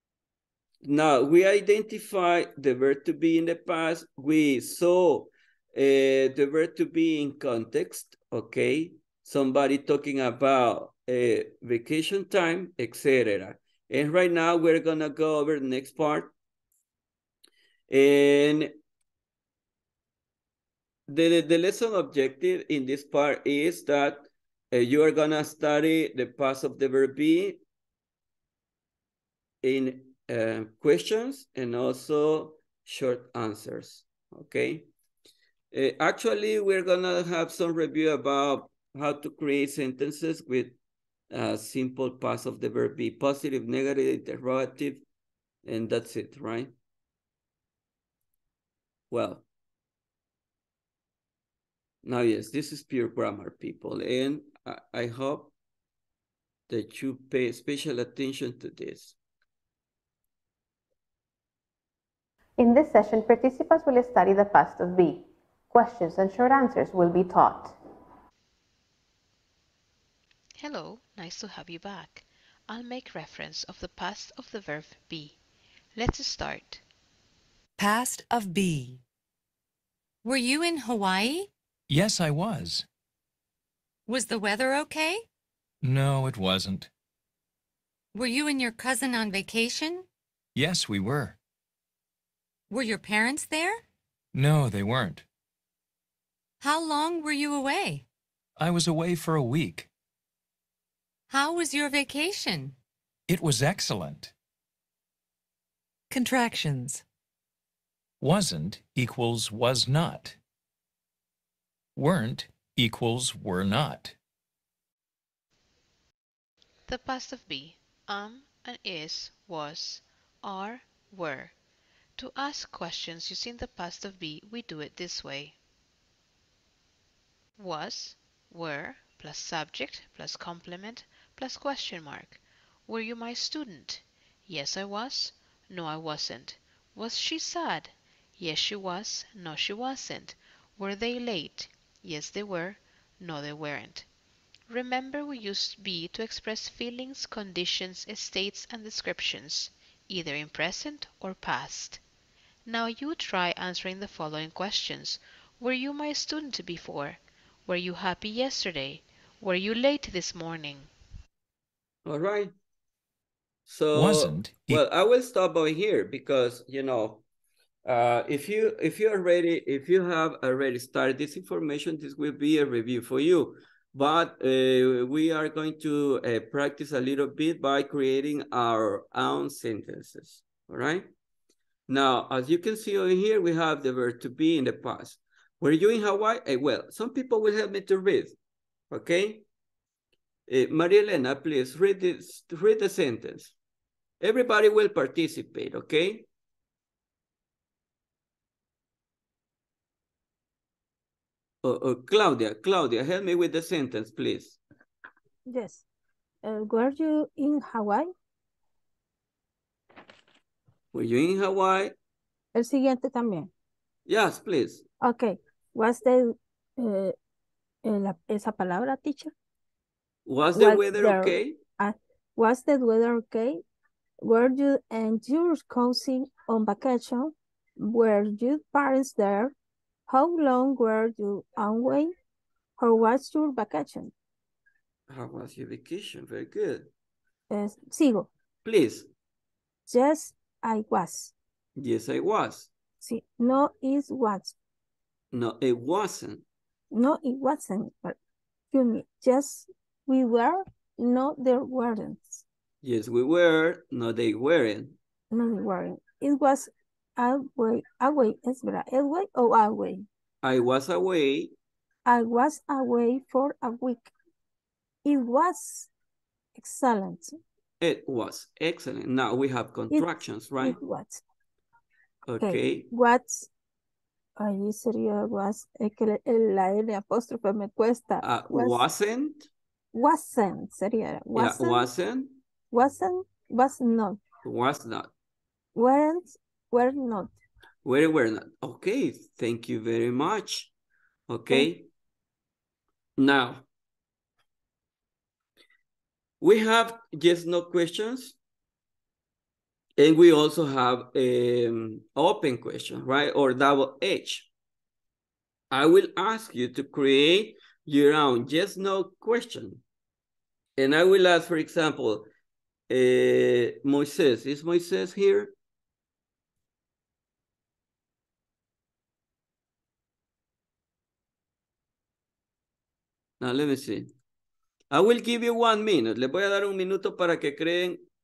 Now we identify the verb to be in the past. We saw uh, the verb to be in context. Okay, somebody talking about uh, vacation time, etc. And right now we're gonna go over the next part. And the, the lesson objective in this part is that uh, you are gonna study the past of the verb be in uh, questions and also short answers, okay? Uh, actually, we're gonna have some review about how to create sentences with uh, simple past of the verb be, positive, negative, interrogative, and that's it, right? Well, now, yes, this is pure grammar, people, and I, I hope that you pay special attention to this. In this session, participants will study the past of be. Questions and short answers will be taught. Hello, nice to have you back. I'll make reference of the past of the verb be. Let's start. Past of be. Were you in Hawaii? Yes, I was. Was the weather okay? No, it wasn't. Were you and your cousin on vacation? Yes, we were. Were your parents there? No, they weren't. How long were you away? I was away for a week. How was your vacation? It was excellent. Contractions. Wasn't equals was not. Weren't equals were not. The past of be, am um, and is, was, are, were. To ask questions using the past of be, we do it this way. Was, were, plus subject, plus complement, plus question mark. Were you my student? Yes, I was. No, I wasn't. Was she sad? Yes, she was. No, she wasn't. Were they late? Yes, they were. No, they weren't. Remember we used be to express feelings, conditions, states, and descriptions, either in present or past. Now you try answering the following questions. Were you my student before? Were you happy yesterday? Were you late this morning? All right. So Wasn't e- well, I will stop over here because you know, uh, if you if you already if you have already started this information, this will be a review for you. But uh, we are going to uh, practice a little bit by creating our own sentences. All right. Now, as you can see over here, we have the verb to be in the past. Were you in Hawaii? Eh, well, some people will help me to read. Okay. Uh, Maria Elena, please read this. Read the sentence. Everybody will participate. Okay. Oh, oh, Claudia, Claudia, help me with the sentence, please. Yes. Uh, were you in Hawaii? Were you in Hawaii? El siguiente también. Yes, please. Okay. Was the uh, la- esa palabra, teacher. Was the Was weather there- okay? uh, was the weather okay? Were you and your cousin on vacation? Were your parents there? How long were you away? How was your vacation? How was your vacation? Very good. Eh, sigo. Please. Yes, I was. Yes, I was. Sí, no, it was. No, it wasn't. No, it wasn't. But excuse me. Yes, we were. No, there weren't. Yes, we were. No, they weren't. No, they weren't. It was away. Away. Es verdad. Away o away. I was away. I was away for a week. It was excellent. It was excellent. Now we have contractions, right? It was. Okay. What? Ahí sería was. Es que la- la N apóstrofe me cuesta. Uh, Was- wasn't. wasn't sería. Wasn't. wasn't. Wasn't. Was not. Was not. Weren't. Were not. Where were not. Okay, thank you very much. Okay. Now, we have yes, no questions. And we also have um, open question, right? Or double H. I will ask you to create your own yes, no question. And I will ask, for example, uh, Moises. Is Moises here? Now, let me see. I will give you one minute. Les voy a dar un minuto para que creen